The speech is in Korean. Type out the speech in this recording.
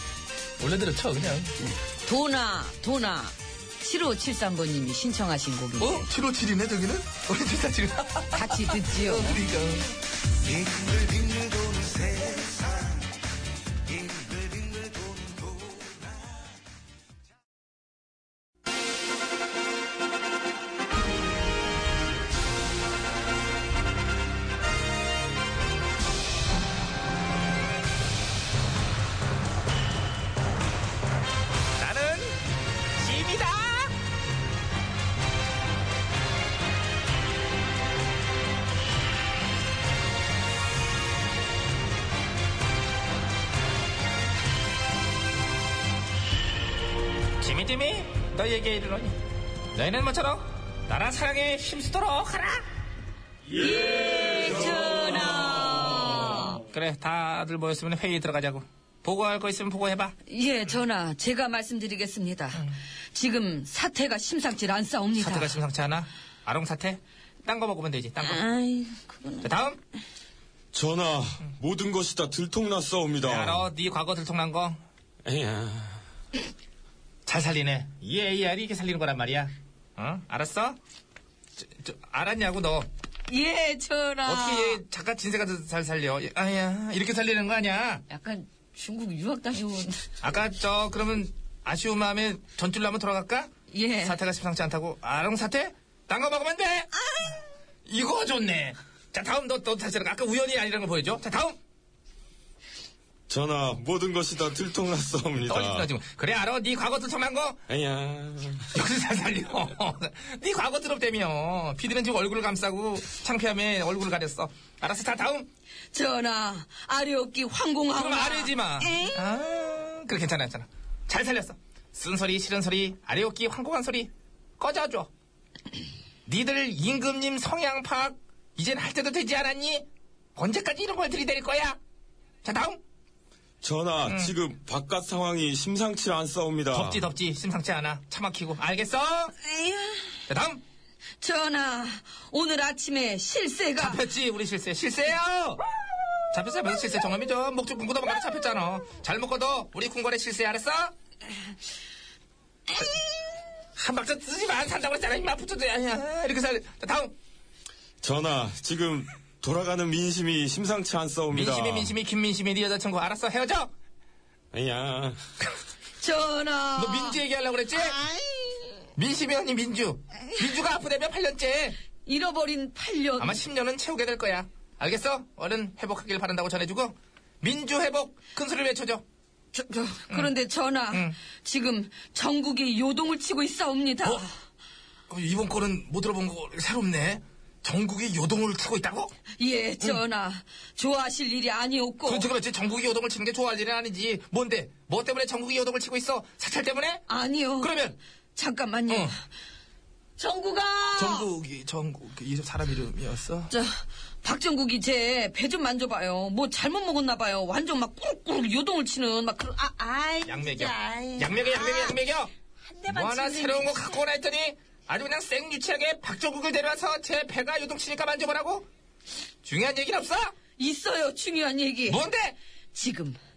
원래대로 쳐 그냥 도나, 도나. 7573번님이 신청하신 곡인데 어? 757이네 저기는? 우리 그러니까. 진짜 지금 우리가 같이 어, 듣지요. 나는 짐이다. 짐이 짐이 너에게 이르노니 너희는 모처럼 나라 사랑에 힘쓰도록 하라. 전하. 그래 다들 모였으면 회의 들어가자고. 보고할 거 있으면 보고해봐. 예, 전하. 제가 말씀드리겠습니다. 지금 사태가 심상치 않사옵니다. 사태가 심상치 않아? 아롱 사태? 딴 거 먹으면 되지. 딴 거. 아이, 그건 자, 다음. 전하, 모든 것이 다 들통났사옵니다. 야, 너네 과거 들통난 거 잘 에야. 살리네. 이 AR이 이렇게 살리는 거란 말이야. 어? 알았어? 저, 저, 알았냐고 너. 예, 전하. 어떻게 얘 작가 진세가 더 잘 살려? 얘, 아야 이렇게 살리는 거 아니야. 약간 중국 유학 다녀온. 아까 저 그러면 아쉬운 마음에 전줄로 한번 돌아갈까? 예. 사태가 심상치 않다고 아롱 사태? 딴 거 먹으면 돼. 이거 좋네. 자 다음 너 너 다시 들어가. 아까 우연이 아니라는 거 보여줘. 자 다음. 전하, 모든 것이 다 들통났사옵니다. 떨리구나 지금. 그래 알아. 네 과거 들통난 거 에야. 여기서 잘 살려. 네 과거 드럽대며. 피디는 지금 얼굴을 감싸고 창피함에 얼굴을 가렸어. 알았어, 자 다음. 전하, 아래없기 황공하고. 그럼 아래지 마. 에잉? 아, 그래 괜찮아, 괜찮아. 잘 살렸어. 쓴 소리, 싫은 소리, 아래웃기, 황공한 소리. 꺼져줘. 니들 임금님 성향 파악 이젠 할 때도 되지 않았니? 언제까지 이런 걸 들이댈 거야? 자 다음. 전하, 음. 지금 바깥 상황이 심상치 않사옵니다. 덥지 덥지 심상치 않아. 차 막히고 알겠어? 에휴, 자 다음. 전하, 오늘 아침에 실세가 잡혔지 우리 실세 실세요. 잡혔어요 무슨 실세 정엄이죠 목줄 군고다 먹다가 잡혔잖아 잘 먹고도 우리 군관의 실세 알았어? 한 박자 쓰지 마 산다고 그랬잖아 이마 붙여도 아니야 이렇게 살 자, 다음 전하, 지금 돌아가는 민심이 심상치 않사옵니다. 민심이 민심이 김민심이 네 여자친구 알았어 헤어져 야 전하. 너 민주 얘기하려고 그랬지? 민심이 언니 민주 민주가 아프다며 8년째 잃어버린 8년. 아마 10년은 채우게 될 거야 알겠어? 얼른 회복하길 바란다고 전해주고 민주 회복 큰 소리를 외쳐줘 저, 저, 그런데 전하, 지금 전국이 요동을 치고 있사옵니다. 어? 어, 이번 거는 못 들어본 거 새롭네. 전국이 요동을 치고 있다고? 예, 전하. 좋아하실 일이 아니었고. 그렇지 그렇지 전국이 요동을 치는 게 좋아할 일은 아니지 뭔데 뭐 때문에 전국이 요동을 치고 있어 사찰 때문에 아니요. 그러면 잠깐만요. 어. 정국아! 전국이 전국 이 사람 이름이었어? 저, 박정국이 제 배 좀 만져봐요. 뭐 잘못 먹었나봐요. 완전 막 꾸룩꾸룩 요동을 치는 막 그런, 아, 아이. 양맥이야 진짜, 아이. 양맥이야 양맥이야 양맥이야 한 대만 뭐 하나 치면 새로운 거 갖고 오라 했더니 아주 그냥 생 유치하게 박정국을 데려와서 제 배가 요동치니까 만져보라고 중요한 얘기는 없어 있어요, 중요한 얘기. 뭔데 지금,